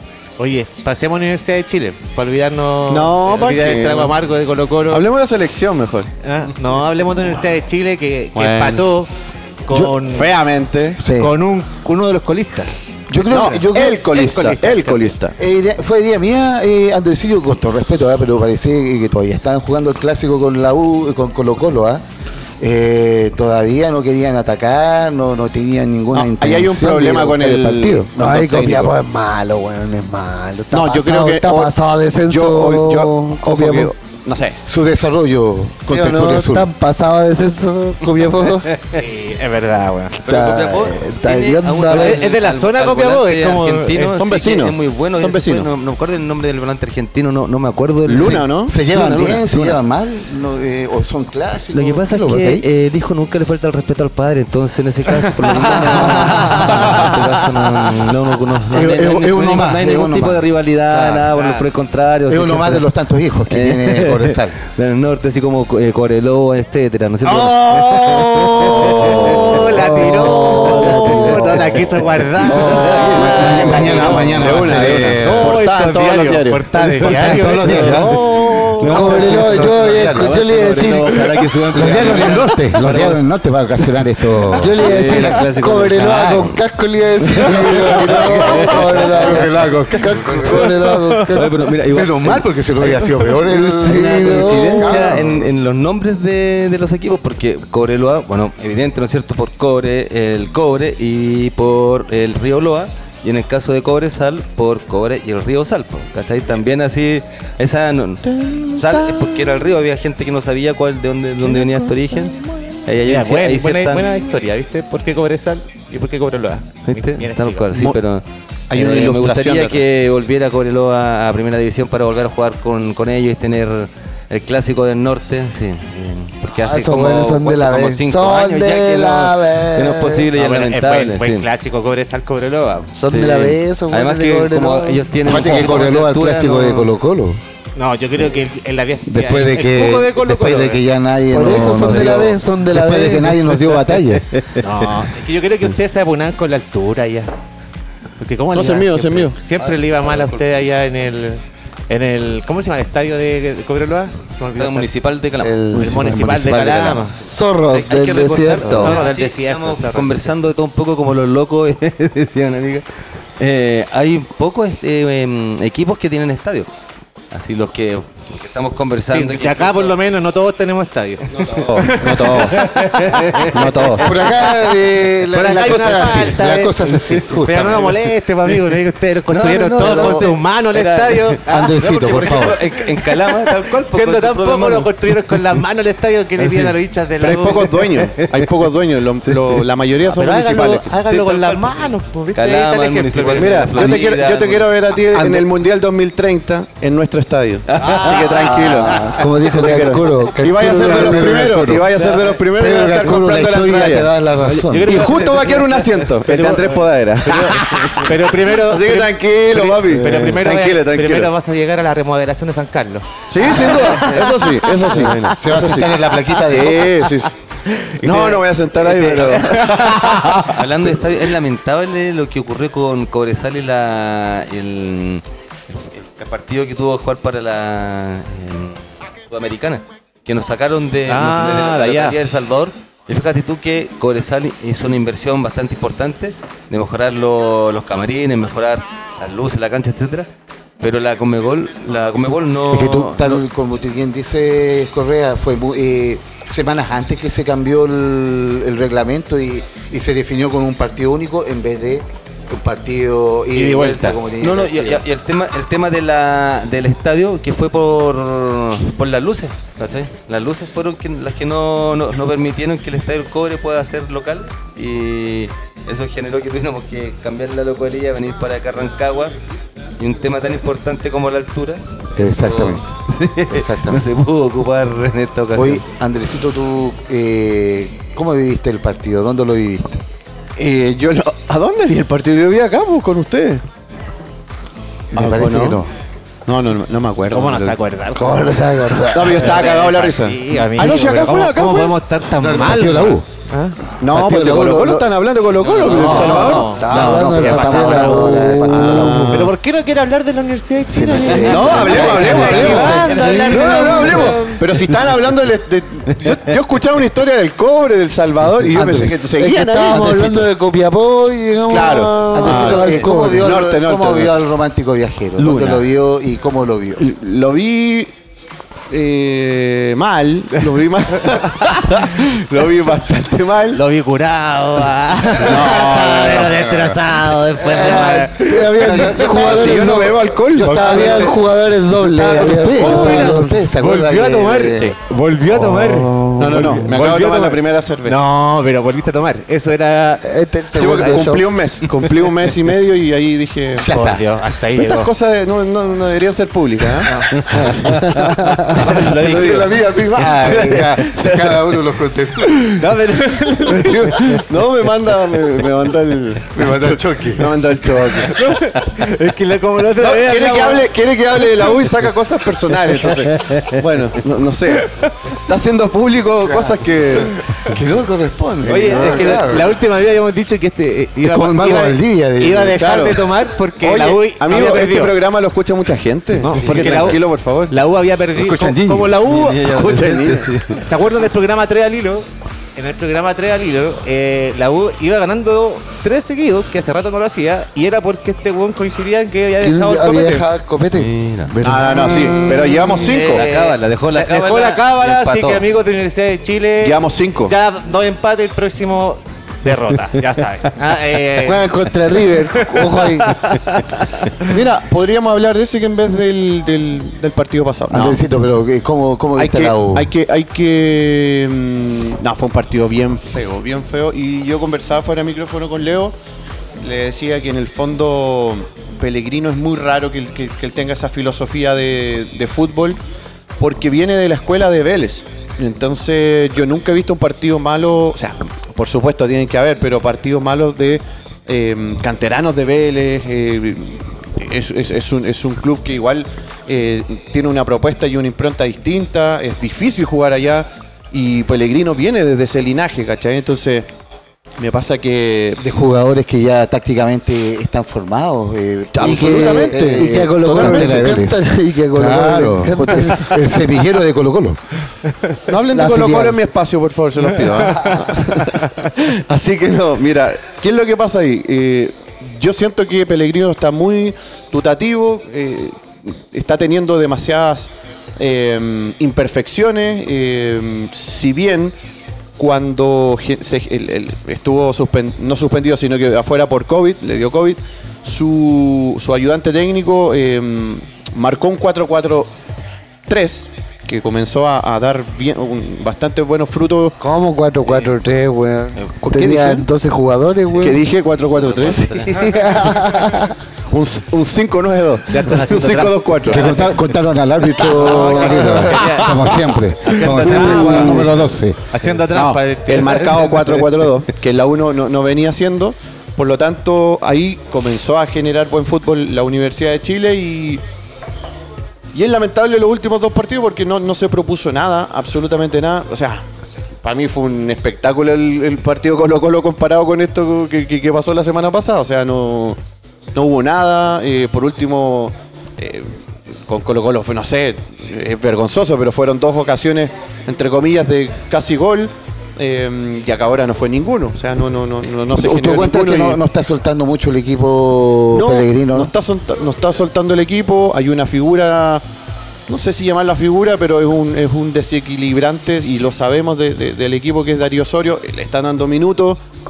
Oye, pasemos a la Universidad de Chile, para olvidarnos. No, ¿para olvidar qué? el trago amargo de Colo Colo. Hablemos de la selección mejor. Ah, No, hablemos de la Universidad de Chile que, que Bueno. empató con, Feamente. Sí. con un, con uno de los colistas. Yo creo, No, yo creo- el colista. el El colista. colista. Eh, idea- fue idea mía, eh, Andresillo, con todo respeto, ¿ah? pero parece que todavía estaban jugando el clásico con la U, con Colo Colo, ¿ah? Eh, todavía no querían atacar, no, no tenían ninguna No, intención. ahí hay un de problema buscar con el- partido. No, Tanto ahí técnico. Copiapó es malo, weón, es malo. Está No, yo creo pasado- que. Está hoy- pasado de descenso. Yo, yo, ojo que- Copiapó. no sé. Su desarrollo ¿Sí con o no? Tertulia Sur. ¿Están pasado de descenso, Copiapó? Sí, es verdad, weón. Pero Está- Copiapó está tiene hediondo, a un- a ver. al- Es de la al zona volante Copiapó, es como- argentino, eh, sí son que vecinos. Es muy bueno. Son Ese fue- vecinos. No, no me acuerdo el nombre del volante argentino, no, no me acuerdo. El, Luna, ¿no? ¿Se llevan Luna, bien? Luna, ¿Se Luna. llevan mal? No, eh, ¿O son clásicos? Lo que pasa es ¿Qué que ahí? eh, el hijo nunca le falta el respeto al padre, entonces en ese caso, por lo menos, Es- no, no, no, no, no, no, no es- hay- es no hay- uno más, No hay es ningún uno tipo más. de rivalidad, Claro, nada, por, claro. el- por el contrario. es sí, uno siempre- más de los tantos hijos que tiene Eh, Corozal. Del norte, así como eh, Coreló, etcétera, ¿no es cierto? ¡Oh! La Oh, tiró. La tiró. No la quiso guardar. Oh, mañana, mañana. De una, de eh, una. No, Portada en estos todos los diarios, diarios. portada de Portada en diario, todos los esto. diarios, ¿ah? Oh. No, Copiapó, yo, yo, yo le iba a decir. Ojalá que suban Los diarios del norte, los Perdón. diarios del norte va a ocasionar esto. Yo le iba a Sí, la decir, clásica. Cobreloa Claro. con casco le iba a decir. No, Cobreloa con casco, Cobreloa con casco. Oye, pero mira, igual- Menos mal, porque si no hubiera sido peor el Ah. Sí, una no. coincidencia en, en los nombres de, de los equipos, porque Cobreloa, bueno, evidente, ¿no es cierto? Por cobre, el cobre y por el río Loa, y en el caso de Cobresal, por cobre y el río Salpo, ¿cachai? También así, esa no- sal es porque era el río, había gente que no sabía cuál, de dónde, dónde venía este origen. Ahí hay Mira, un- buena, ahí buena- cierta- buena historia, ¿viste? ¿Por qué Cobresal y por qué Cobreloa? ¿Viste? Bien Ah, Tal explicado. cual, sí, Mo- pero. eh, hay una me ilustración gustaría detrás. que volviera Cobreloa a primera división para volver a jugar con, con ellos y tener el clásico del norte. Sí, eh, porque Ah, hace esos como, buenos son de la como vez, cinco son años ya de que la no, vez. que no es posible y No, es Ah, bueno, es lamentable. buen, buen sí. clásico Cobresal Cobreloa. Son Sí. de la vez, esos buenos Además de que Cobreloa. como ellos tienen Aparte que un poco más Cobreloa el altura, clásico de no- Colo Colo. No, yo creo que el, el había Después de el que, jugo de Colo después Colo, de que eh. ya nadie Por nos- eso son nos de la dio- vez, son de la después de vez. que nadie nos dio batalla. No, es que yo creo que ustedes se apunan con la altura ya. Porque cómo No, le iba soy mío, soy siempre, mío. Siempre le iba mal a usted allá en el En el, ¿Cómo se llama el estadio de de Cobreloa? Se me olvidó. Estadio Municipal de Calama. El municipal de Calama. Zorros Hay del que recordar- desierto. Zorros del Sí, desierto, estamos zorros del conversando de todo un poco como los locos, decía una amiga. Eh, hay pocos este, em, equipos que tienen estadio. Así los que, los que estamos Sí, conversando. de que acá por incluso- lo menos no todos tenemos estadio. no todos. No todos. Por acá eh, Por la, acá la hay una cosa así, falta, la eh. cosa es así. Pero no justamente. nos moleste, pues, amigo. no digo, ustedes lo construyeron no, todo no, con no. sus manos el Era- estadio. Ah, Andresito, por favor. En, en Calama, tal cual. pues, Siendo con tan sus propias poco, lo manos. construyeron con las manos el estadio que le piden a los hinchas del Pero hay pocos dueños. Hay pocos dueños. lo- lo- la mayoría son háganlo, municipales. háganlo Sí, con tal las cual, manos, pues, ¿viste? Ahí está el Calama, el ejemplo. municipal. Mira, yo te, quiero, yo te quiero ver a ti en Ande- el Mundial 2030 en nuestro estadio. Así que Ah, tranquilo. Como dijo Te quiero. Carcuro. Y vaya a ser de los Carcuro, primeros. Y vaya a ser de los primeros en Pedro estar Carcuro, la comprando la historia te entrada. da la razón. Yo creo Y que- justo va a quedar un asiento. El de Andrés Podadera. Pero primero. Así que tranquilo, papi. Pero primero, Tranquilo, tranquilo. primero vas a llegar a la remodelación de San Carlos. Sí, sin duda. Eso sí, eso sí. Se va a sentar en la plaquita de Sí, sí, sí. No, no voy a sentar ahí, pero. Hablando de estadio, es lamentable lo que ocurrió con Cobresal y la, el, el partido que tuvo que jugar para la eh, Sudamericana, que nos sacaron de, Ah, de la de allá. Lotería de El Salvador. Y fíjate tú que Cobresal hizo una inversión bastante importante de mejorar lo- los camarines, mejorar las luces, la cancha, etcétera. Pero la Comebol, la Comebol no. Es que tú, tal no- como tú bien dice Correa, fue mu- eh, semanas antes que se cambió el, el reglamento y, y se definió con un partido único en vez de un partido ida y de vuelta. como tenía No, no, que y, ser. y- y el tema, el tema de la, del estadio que fue por, por las luces, ¿cachai? Las luces fueron que- las que no, no, no permitieron que el estadio del cobre pueda ser local y eso generó que tuviéramos que cambiar la localidad, venir para Carrancagua y un tema tan importante como la altura. eso- Exactamente. Sí, Exactamente. No se pudo ocupar en esta ocasión. Hoy, Andresito, tú, eh, ¿cómo viviste el partido? ¿Dónde lo viviste? Eh, yo lo- ¿A dónde vi el partido? Yo vi acá, pues, con ustedes. Me Ah, parece ¿no? que no. No, no, no, no me acuerdo. ¿Cómo no no se acuerdan? ¿Cómo lo sabes, Correa? No, pero yo estaba cagado de la risa. Sí, amigo, ah, no, si acá pero fue, ¿cómo- acá ¿Cómo fue. podemos estar tan No, el mal? partido de la U. ¿Ah? No, pero Partido de Colo Colo- Colo están hablando de Colo Colo, No, de El no, Salvador. no. No, no, no, pero ya pasamos pasamos la la hora, hora. pasamos la hora. ¿Pero por qué no quiere hablar de la Universidad de Chile? no sé. Uh. Eh, No, hablemos, hablemos, hablemos. Anda, hablar de No, la no, no, U. hablemos. Pero si están hablando de. de- yo, yo escuchaba una historia del cobre, del Salvador, y yo Andrés, pensé que es que seguían ahí. Estábamos hablando de Copiapó y llegamos Claro. a- Andresito, Ah, eh, ¿cómo vio, al- norte, norte, cómo norte. vio al romántico viajero? ¿Dónde Luna. lo vio y cómo lo vio? Lo vi eh, mal, lo vi mal. lo vi bastante mal. Lo vi curado, ah. pero destrozado después de Ah, había si jugadores yo no dobles. bebo alcohol, yo Yo estaba estaba- había bien. jugadores dobles. estaba con había- ustedes, yo estaba mira, con ustedes, ¿se acuerdan Volvió a que- tomar. eh, Volvió a tomar. No, no, no. Me acabo de tomar la primera cerveza. No, pero volviste a tomar. Eso era. Este es el Sí, porque segundo show. cumplí un mes, cumplí un mes y medio y ahí dije. Ya Por está. Dios, hasta ahí Pero llegó. estas cosas de- no, no, no deberían ser públicas. ¿eh? Lo Lo dije. digo la mía misma. Ah, ya, Cada uno los contestó. No, pero- No, me manda, me, me manda el. Me mandó el choque. Me manda el choque. es que la- como la otra No, vez. quiere, que hablamos- hable, quiere que hable de la U y saca cosas personales. Entonces, bueno, no, no sé. Está haciendo público cosas que. Que no corresponde. Oye, No, es que la- claro. la, última vez habíamos dicho que este eh, iba, como el mago iba- Valdivia, de- iba a dejar claro. de tomar porque Oye, la U amigo, había este perdido. programa lo escucha mucha gente. No, Así que porque la U- tranquilo, por favor. La U había perdido. Escucha, como- niño. Como la U. Sí, niño, Escucha, sí, niño. sí. ¿Se acuerdan del programa 3 al hilo? En el programa 3 al hilo, eh, la U iba ganando tres seguidos, que hace rato no lo hacía, y era porque este weón coincidía en que había ¿Quién dejado el había copete. dejado el copete? Mira. Ah, no, no, sí. Pero llevamos cinco. Eh. La cábala, dejó la cábala Dejó la cábala, y así empató. que amigos de Universidad de Chile. Llevamos cinco. Ya dos empates, el próximo derrota, ya saben. Ah, eh, Juegan contra River. Ojo ahí. Mira, podríamos hablar de ese que en vez del, del, del partido pasado. No. Andresito, pero eh, ¿cómo, cómo Hay viste que, la U? hay que, hay que, mm, no, fue un partido bien feo, bien feo. Y yo conversaba fuera de micrófono con Leo, le decía que en el fondo Pellegrino es muy raro que, que- que él tenga esa filosofía de, de fútbol, porque viene de la escuela de Vélez. Entonces yo nunca he visto un partido malo, o sea, por supuesto tienen que haber, pero partidos malos de eh, canteranos de Vélez. eh, es, es- es un, es un club que igual eh, tiene una propuesta y una impronta distinta. Es difícil jugar allá. Y Pellegrino viene desde ese linaje, ¿cachai? Entonces, Me pasa que de jugadores que ya tácticamente están formados. eh, Absolutamente. Y que, Y que a Colo-Colo totalmente le la encanta, Vélez. y que a Colo-Colo Claro, le encanta. es el semillero de Colo Colo. No hablen de La Colo Colo filial. en mi espacio, por favor, se los pido. ¿eh? Así que no, mira, ¿qué es lo que pasa ahí? Eh, yo siento que Pellegrino está muy dutativo, eh, está teniendo demasiadas eh, imperfecciones, eh, si bien cuando ge- se- el- el- estuvo suspen- no suspendido, sino que afuera por COVID, le dio COVID, su, su ayudante técnico eh, marcó un 4-4 3 que comenzó a, a dar bien, un- bastantes buenos frutos. ¿Cómo 4-4-3, weón? ¿Por qué Tenía dije? 12 jugadores, Que weón. dije 4-4-3. un un 5-9-2. Ya están Un haciendo 5-2-4. Que contaron, contaron al árbitro, Marito, como siempre. Como siempre, trampa. el número 12. Haciendo No, trampa. eh, este. el marcado 4-4-2, que la 1 no, no venía haciendo. Por lo tanto, ahí comenzó a generar buen fútbol la Universidad de Chile y. Y es lamentable los últimos dos partidos porque no, no se propuso nada, absolutamente nada. O sea, para mí fue un espectáculo el, el partido Colo Colo comparado con esto que, que- que pasó la semana pasada. O sea, no, no hubo nada. eh, por último, eh, con Colo Colo, fue, no sé, es vergonzoso, pero fueron dos ocasiones, entre comillas, de casi gol. eh, y acá ahora no fue ninguno. O sea, no, no, no, no, no se ¿Tú generó encuentras que ninguno no, y- no está soltando mucho el equipo no, Pellegrino? No ¿no? está, solta- no está soltando el equipo. Hay una figura, no sé si llamarla figura, pero es un, es un desequilibrante y lo sabemos de- de- del equipo que es Darío Osorio. Le están dando minutos,